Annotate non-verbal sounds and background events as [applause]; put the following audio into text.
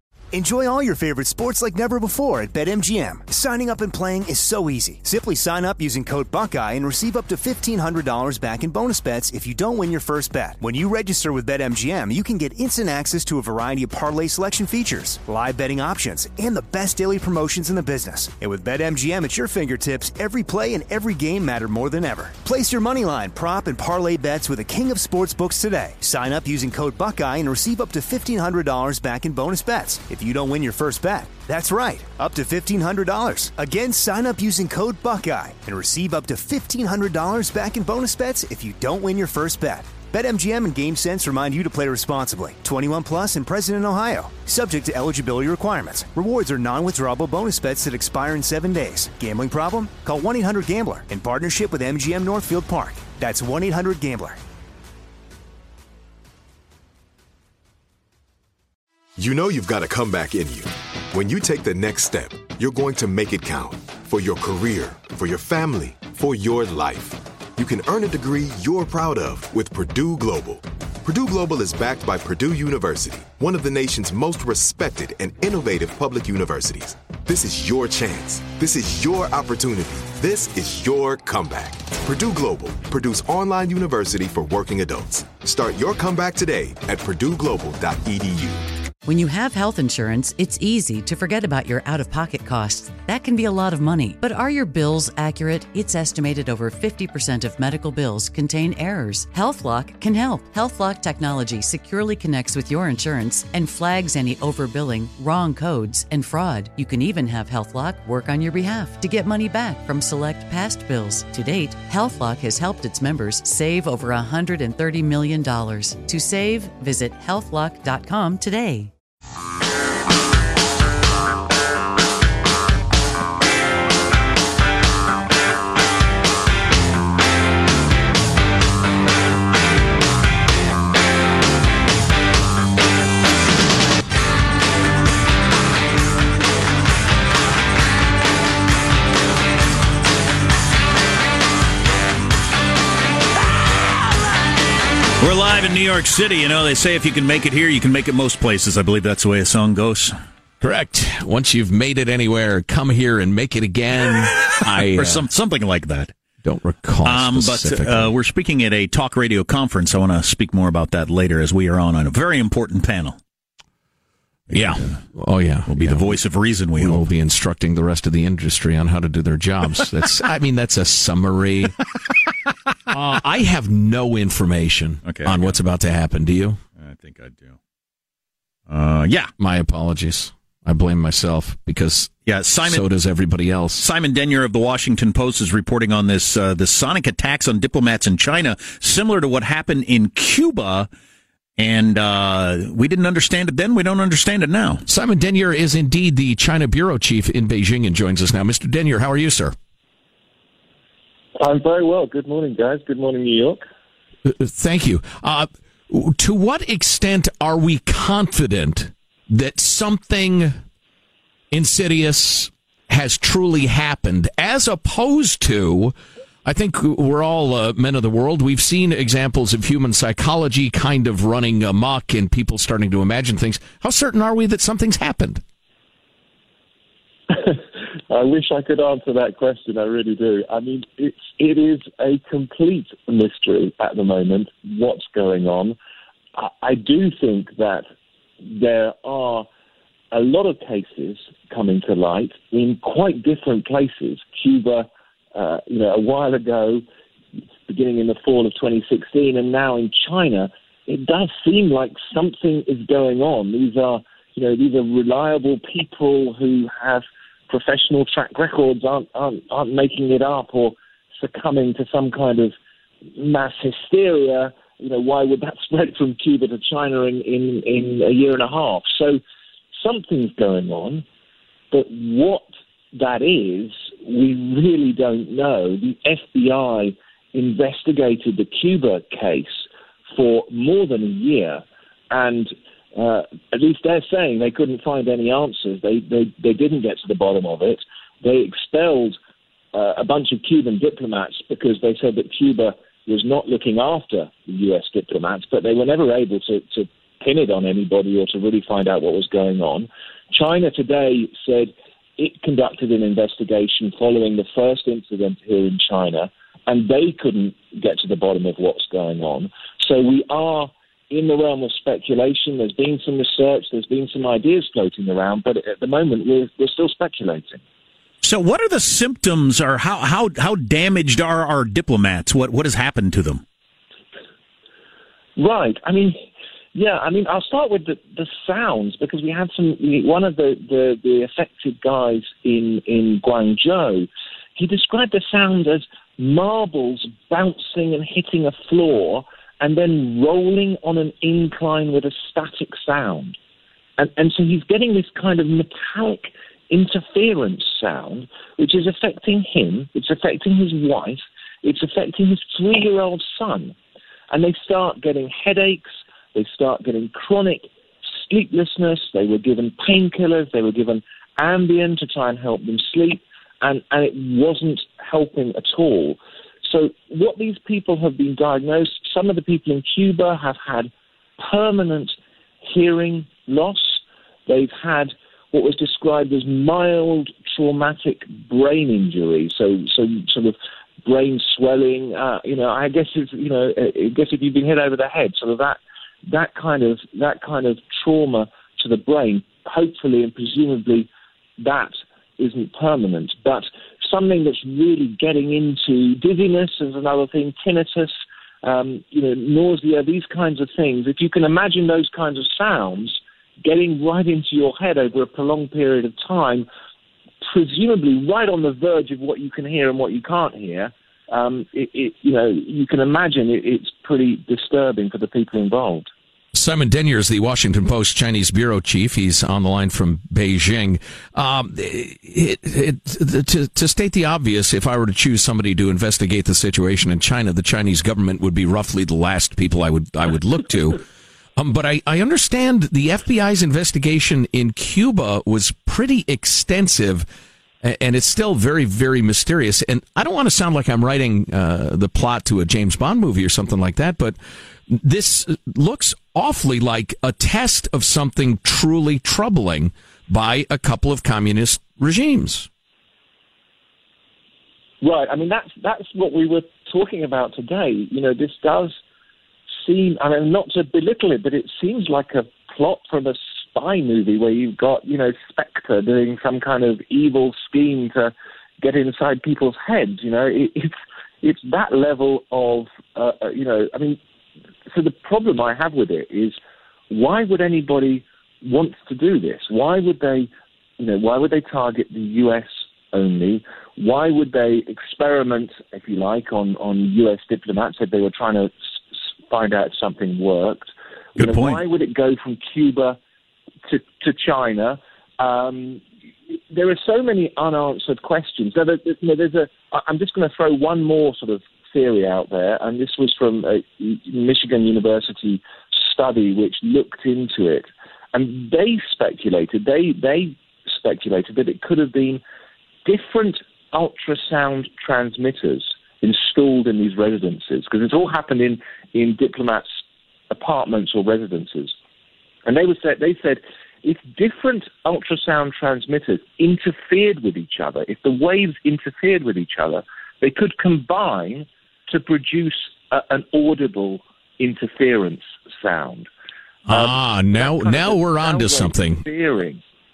Enjoy all your favorite sports like never before at BetMGM. Signing up and playing is so easy. Simply sign up using code Buckeye and receive up to $1,500 back in bonus bets if you don't win your first bet. When you register with BetMGM, you can get instant access to a variety of parlay selection features, live betting options, and the best daily promotions in the business. And with BetMGM at your fingertips, every play and every game matter more than ever. Place your moneyline, prop, and parlay bets with the king of sportsbooks today. Sign up using code Buckeye and receive up to $1,500 back in bonus bets if you don't win your first bet. That's right, up to $1,500. Again, sign up using code Buckeye and receive up to $1,500 back in bonus bets if you don't win your first bet. BetMGM and GameSense remind you to play responsibly. 21 plus and present in Ohio. Subject to eligibility requirements. Rewards are non-withdrawable bonus bets that expire in seven days. Gambling problem? Call 1-800-GAMBLER in partnership with MGM Northfield Park. That's 1-800-GAMBLER. You know you've got a comeback in you. When you take the next step, you're going to make it count for your career, for your family, for your life. You can earn a degree you're proud of with Purdue Global. Purdue Global is backed by Purdue University, one of the nation's most respected and innovative public universities. This is your chance. This is your opportunity. This is your comeback. Purdue Global, Purdue's online university for working adults. Start your comeback today at purdueglobal.edu. When you have health insurance, it's easy to forget about your out of pocket costs. That can be a lot of money. But are your bills accurate? It's estimated over 50% of medical bills contain errors. HealthLock can help. HealthLock technology securely connects with your insurance and flags any overbilling, wrong codes, and fraud. You can even have HealthLock work on your behalf to get money back from select past bills. To date, HealthLock has helped its members save over $130 million. To save, visit healthlock.com today. We're live in New York City. You know, they say if you can make it here, you can make it most places. I believe that's the way a song goes. Correct. Once you've made it anywhere, come here and make it again. [laughs] I or uh, some, something like that. don't recall. Um, but uh, we're speaking at a talk radio conference. I want to speak more about that later as we are on on a very important panel. Yeah, oh yeah, we'll be yeah. the voice of reason. We We will be instructing the rest of the industry on how to do their jobs. That's, I mean, that's a summary. [laughs] Uh, [laughs] I have no information Okay, on what's about to happen. Do you? I think I do. Uh, yeah, My apologies. I blame myself because yeah. Simon so does everybody else. Simon Denyer of the Washington Post is reporting on this uh, the sonic attacks on diplomats in China, similar to what happened in Cuba. And uh, we didn't understand it then. We don't understand it now. Simon Denyer is indeed the China bureau chief in Beijing and joins us now. Mr. Denyer, how are you, sir? I'm very well. Good morning, guys. Good morning, New York. Uh, Thank you. Uh, to what extent are we confident that something insidious has truly happened, as opposed to? I think we're all uh, men of the world. We've seen examples of human psychology kind of running amok and people starting to imagine things. How certain are we that something's happened? [laughs] I wish I could answer that question. I really do. I mean, it's it is a complete mystery at the moment. What's going on? I, I do think that there are a lot of cases coming to light in quite different places. Cuba, uh, you know, a while ago, beginning in the fall of 2016, and now in China, it does seem like something is going on. These are, you know, these are reliable people who have professional track records, aren't aren't, aren't making it up or succumbing to some kind of mass hysteria. You know, why would that [laughs] spread from Cuba to China in, in, in a year and a half? So something's going on, but what that is, we really don't know. The FBI investigated the Cuba case for more than a year, and uh, at least they're saying they couldn't find any answers. They, they, they didn't get to the bottom of it. They expelled uh, a bunch of Cuban diplomats because they said that Cuba was not looking after the U.S. diplomats, but they were never able to, to pin it on anybody or to really find out what was going on. China today said it conducted an investigation following the first incident here in China, and they couldn't get to the bottom of what's going on. So we are in the realm of speculation. There's been some research, there's been some ideas floating around, but at the moment we're, we're still speculating. So, what are the symptoms, or how how how damaged are our diplomats? What what has happened to them? Right. I mean, yeah. I mean, I'll start with the, the sounds because we had some. One of the, the, the affected guys in in Guangzhou, he described the sound as marbles bouncing and hitting a floor and then rolling on an incline with a static sound. And, and so he's getting this kind of metallic interference sound, which is affecting him, it's affecting his wife, it's affecting his three year old son. And they start getting headaches, they start getting chronic sleeplessness, they were given painkillers, they were given Ambien to try and help them sleep, and, and it wasn't helping at all. So, what these people have been diagnosed, some of the people in Cuba have had permanent hearing loss. They've had what was described as mild traumatic brain injury, so so sort of brain swelling. Uh, you know, I guess it's you know, I guess if you've been hit over the head, sort of that that kind of that kind of trauma to the brain. Hopefully and presumably, that isn't permanent, but something that's really getting into dizziness is another thing, tinnitus. Um, you know, nausea, these kinds of things. If you can imagine those kinds of sounds, getting right into your head over a prolonged period of time, presumably right on the verge of what you can hear and what you can't hear, um, it, it, you know, you can imagine it, it's pretty disturbing for the people involved. Simon Denyer is the Washington Post Chinese bureau chief. He's on the line from Beijing. Um, it, it, to, to, state the obvious, if I were to choose somebody to investigate the situation in China, the Chinese government would be roughly the last people I would I would look to. [laughs] Um, but I, I understand the FBI's investigation in Cuba was pretty extensive, and it's still very, very mysterious. And I don't want to sound like I'm writing uh, the plot to a James Bond movie or something like that, but this looks awfully like a test of something truly troubling by a couple of communist regimes. Right. I mean, that's that's what we were talking about today. You know, this does seem, I mean, not to belittle it, but it seems like a plot from a spy movie where you've got, you know, Spectre doing some kind of evil scheme to get inside people's heads. You know, it, it's it's that level of, uh, uh, you know, I mean, so the problem I have with it is, why would anybody want to do this? Why would they, you know, why would they target the U.S. only? Why would they experiment, if you like, on on U.S. diplomats if they were trying to find out if something worked. Good you know, point. Why would it go from Cuba to, to China? Um, there are so many unanswered questions. Now, there, you know, there's a. I'm just going to throw one more sort of theory out there, and this was from a Michigan University study which looked into it, and they speculated. They they speculated that it could have been different ultrasound transmitters installed in these residences because it's all happened in in diplomats' apartments or residences. And they, said, they said if different ultrasound transmitters interfered with each other, if the waves interfered with each other, they could combine to produce a, an audible interference sound. Ah, um, now now we're on to something.